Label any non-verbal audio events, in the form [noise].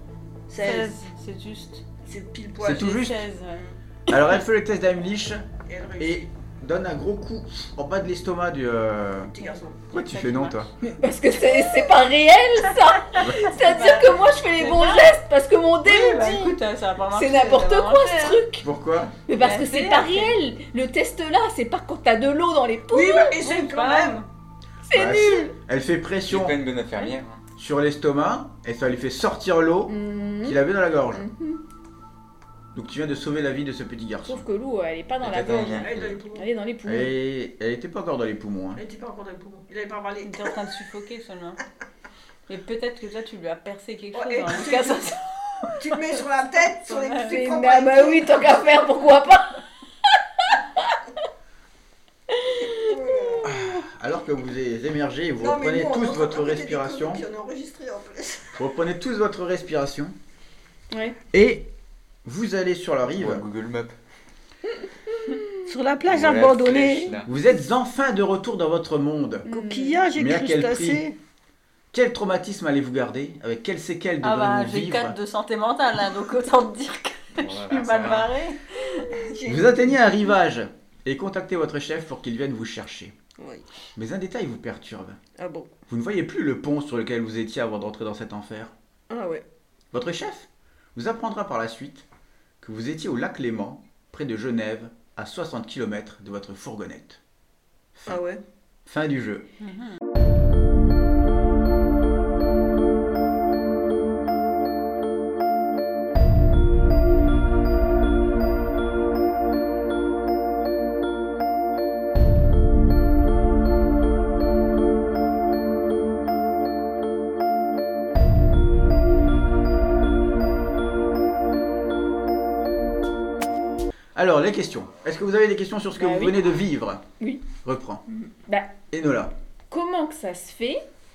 16. 16, c'est juste. C'est pile poil. C'est tout J'ai juste 16, ouais. Alors, elle fait le test d'Heimlich Et elle réussit. et donne un gros coup en bas de l'estomac du. euh, Petit garçon. Pourquoi C'est tu ça fais qui non, marche. [laughs] toi Parce que c'est c'est pas réel, ça C'est-à-dire que moi, je fais les C'est bons pas- gestes parce que mon dé Oui, me bah, dit. écoute, ça va pas marcher. C'est n'importe ça va quoi marcher, ce hein. truc Pourquoi Mais parce Bah, que c'est c'est pas après. réel Le test là, c'est pas quand t'as de l'eau dans les poumons Oui, bah, mais essaye Oui, quand quand même. C'est Ouais. nul Bah, Elle fait J'ai pression pas une bonne infirmière. hein. sur l'estomac et ça lui fait sortir l'eau Mmh. Mm. qu'il avait dans la gorge. Donc, tu viens de sauver la vie de ce petit garçon. Sauf que l'eau, elle est pas dans la Attends, gorge, il y a- Elle, dans les poumons. elle est dans les poumons. Et elle était pas encore dans les poumons. hein. Elle était pas encore dans les poumons. Il avait pas Il parlé. était en train de suffoquer seulement. Mais peut-être que toi tu lui as percé quelque Ouais, chose. et dans tu- le cas, ça, ça- Tu le mets sur la tête, sur les Ouais, petits Mais propres bah, bah avec- oui, tant qu'à faire, pourquoi pas Alors que vous émergez et vous Non, mais reprenez nous, on est en tous train de votre raconter des respiration. trucs, puis on est enregistré en plus. Vous reprenez tous votre respiration. Ouais. Et vous allez sur la rive. Ouais, Google Maps. Sur Voilà la plage la abandonnée, flèche, là. Vous êtes enfin de retour dans votre monde. coquillages et Mais à quel crustacés. Quel traumatisme allez-vous garder Avec quelles séquelles Ah bah devrez-vous j'ai vivre Ah bah, 4 de santé mentale, hein, donc autant te dire que Voilà, je suis ça mal va. barrée. Vous atteignez un rivage et contactez votre chef pour qu'il vienne vous chercher. Oui. Mais un détail vous perturbe. Ah bon Vous ne voyez plus le pont sur lequel vous étiez avant d'entrer dans cet enfer. Ah ouais. Votre chef vous apprendra par la suite que vous étiez au lac Léman, près de Genève, à 60 km de votre fourgonnette. Ah ouais Fin du jeu. Alors, les questions. Est-ce que vous avez des questions sur ce que Bah vous oui. venez de vivre Oui. Reprends. Bah. Et Nola. Comment que ça se fait